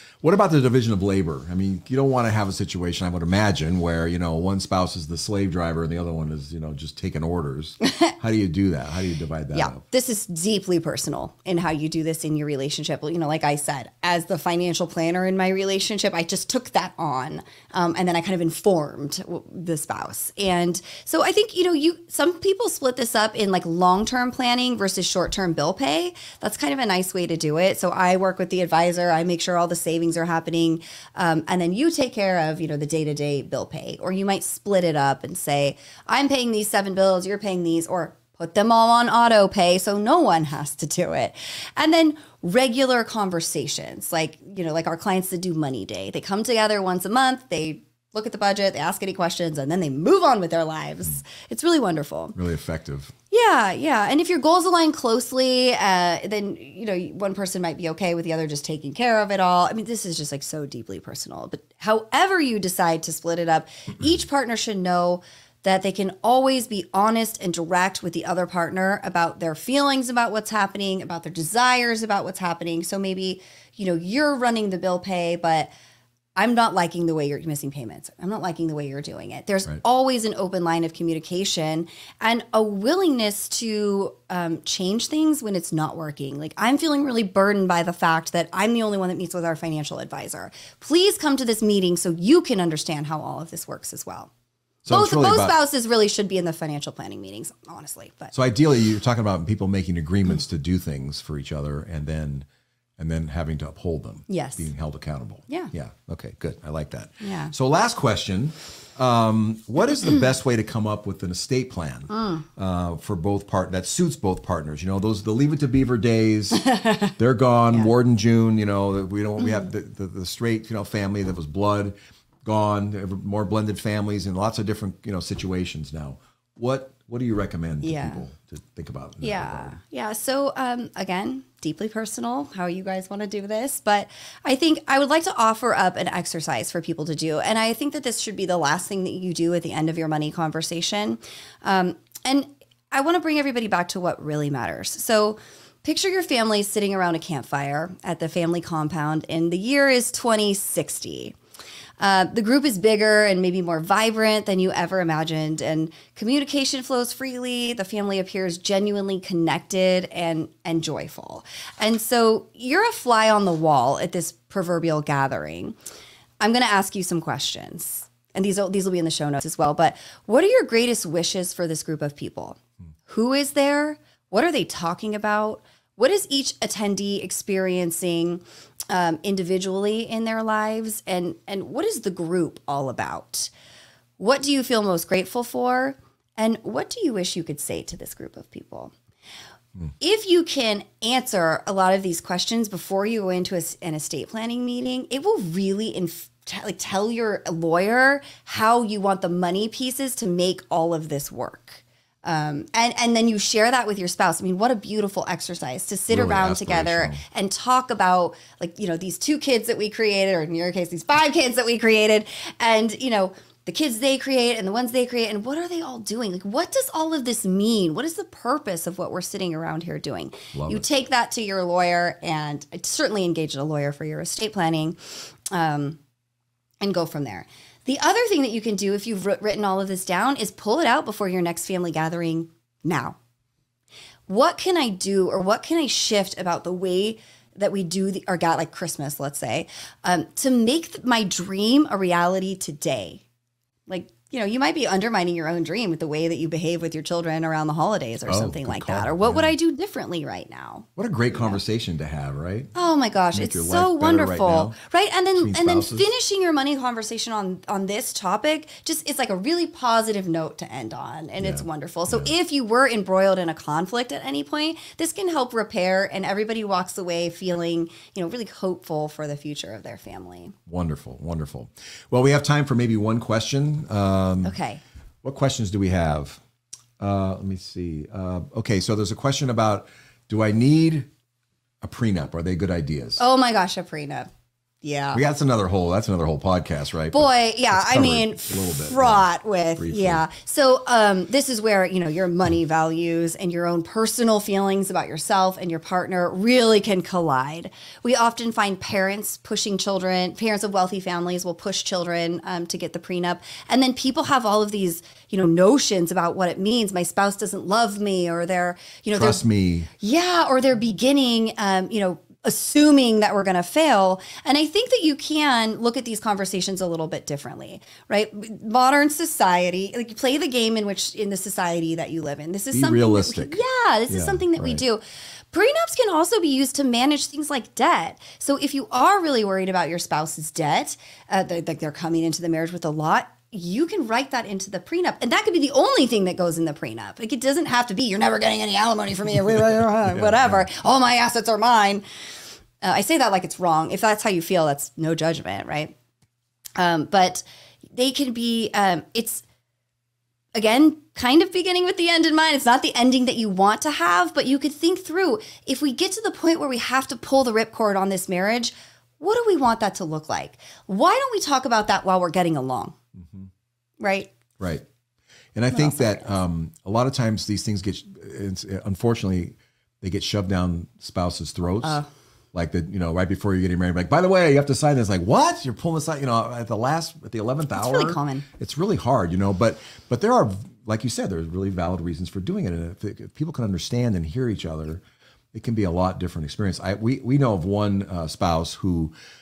What about the division of labor? I mean, you don't want to have a situation, I would imagine, where, you know, one spouse is the slave driver and the other one is, you know, just taking orders. How do you do that? How do you divide that Yeah, up? this is deeply personal in how you do this in your relationship. You know, like I said, as the financial planner in my relationship, I just took that on, um, and then I kind of informed the spouse. And so I think you know, you some people split this up in like long term planning versus short term bill pay. That's kind of a nice way to do it. So I work with the advisor. I make sure all the savings are happening, um, and then you take care of you know the day to day bill pay. Or you might split it up and say, I'm paying these seven bills, you're paying these, or put them all on auto pay so no one has to do it. And then regular conversations, like, you know, like our clients that do money day. They come together once a month, they look at the budget, they ask any questions, and then they move on with their lives. It's really wonderful. Really effective. Yeah, yeah. And if your goals align closely, uh, then you know one person might be okay with the other just taking care of it all. I mean, this is just like so deeply personal. But however you decide to split it up, each partner should know that they can always be honest and direct with the other partner about their feelings about what's happening, about their desires about what's happening. So maybe you know you're running the bill pay, but I'm not liking the way you're missing payments. I'm not liking the way you're doing it. There's Right. always an open line of communication and a willingness to um, change things when it's not working. Like I'm feeling really burdened by the fact that I'm the only one that meets with our financial advisor. Please come to this meeting so you can understand how all of this works as well. So both really both about- spouses really should be in the financial planning meetings, honestly. But So ideally, you're talking about people making agreements to do things for each other, and then and then having to uphold them. Yes. being held accountable. Yeah. yeah. Okay, good. I like that. Yeah. So last question: um, What is the best way to come up with an estate plan Mm. uh, for both part that suits both partners? You know, those the Leave It to Beaver days, they're gone. Ward and June. You know, we don't. We have the, the the straight you know family that was blood gone. More blended families and lots of different you know situations now. What what do you recommend to Yeah. people to think about? Yeah. regard? Yeah. So, um, again, deeply personal how you guys want to do this. But I think I would like to offer up an exercise for people to do. And I think that this should be the last thing that you do at the end of your money conversation. Um, and I want to bring everybody back to what really matters. So, picture your family sitting around a campfire at the family compound, and the year is 2060. Uh, the group is bigger and maybe more vibrant than you ever imagined, and communication flows freely. The family appears genuinely connected and and joyful. And so you're a fly on the wall at this proverbial gathering. I'm going to ask you some questions, and these will, these will be in the show notes as well. But what are your greatest wishes for this group of people? Who is there? What are they talking about? What is each attendee experiencing um, individually in their lives? And, and what is the group all about? What do you feel most grateful for? And what do you wish you could say to this group of people? If you can answer a lot of these questions before you go into a an estate planning meeting, it will really inf- like tell your lawyer how you want the money pieces to make all of this work. Um, and and then you share that with your spouse. I mean, what a beautiful exercise to sit Really around together and talk about like you know these two kids that we created, or in your case, these five kids that we created, and you know the kids they create and the ones they create, and what are they all doing? Like, what does all of this mean? What is the purpose of what we're sitting around here doing? Love you it. take that to your lawyer, and certainly engage a lawyer for your estate planning. Um, and go from there. The other thing that you can do if you've written all of this down is pull it out before your next family gathering now. What can I do or what can I shift about the way that we do the, or got like Christmas, let's say, um, to make my dream a reality today? Like, you know, you might be undermining your own dream with the way that you behave with your children around the holidays or Oh, something like call. that. Or what would I do differently right now? What a great conversation to have, right? Oh my gosh, Make it's so better right wonderful. Right? And then and then finishing your money conversation on on this topic just it's like a really positive note to end on and it's wonderful. So if you were embroiled in a conflict at any point, this can help repair and everybody walks away feeling, you know, really hopeful for the future of their family. Wonderful, wonderful. Well, we have time for maybe one question. Uh, Um, Okay. What questions do we have? Uh, let me see. Uh, okay, so there's a question about do I need a prenup? Are they good ideas? Oh my gosh, a prenup. Yeah. We that's another whole that's another whole podcast, right? But Boy, yeah, I mean, it a little bit, fraught with, briefly. yeah. So, um, this is where, you know, your money values and your own personal feelings about yourself and your partner really can collide. We often find parents pushing children, parents of wealthy families will push children um, to get the prenup. And then people have all of these, you know, notions about what it means. My spouse doesn't love me or they're, you know, they're Trust me. yeah, or they're beginning, um, you know, assuming that we're going to fail. And I think that you can look at these conversations a little bit differently, right? Modern society, like you play the game in which in the society that you live in. This is Be something that we- yeah, this is something that we right. do. Prenups can also be used to manage things like debt. So if you are really worried about your spouse's debt, uh, like they're coming into the marriage with a lot, you can write that into the prenup, and that could be the only thing that goes in the prenup. Like it doesn't have to be you're never getting any alimony from me, or whatever. All my assets are mine. Uh, I say that like it's wrong. If that's how you feel, that's no judgment, right? Um, but they can be. Um, it's again kind of beginning with the end in mind. It's not the ending that you want to have, but you could think through if we get to the point where we have to pull the ripcord on this marriage, what do we want that to look like? Why don't we talk about that while we're getting along? Right? Right. And I think that um, a lot of times these things get, unfortunately, they get shoved down spouses' throats. Uh. like the, you know, right before you're getting married, like, by the way, you have to sign this. Like, what? You're pulling this out, you know, at the last, at the 11th hour. really common. It's really hard, you know, but, but there are, like you said, there's really valid reasons for doing it. And if, if people can understand and hear each other, it can be a lot different experience. I, we, we know of one uh, spouse who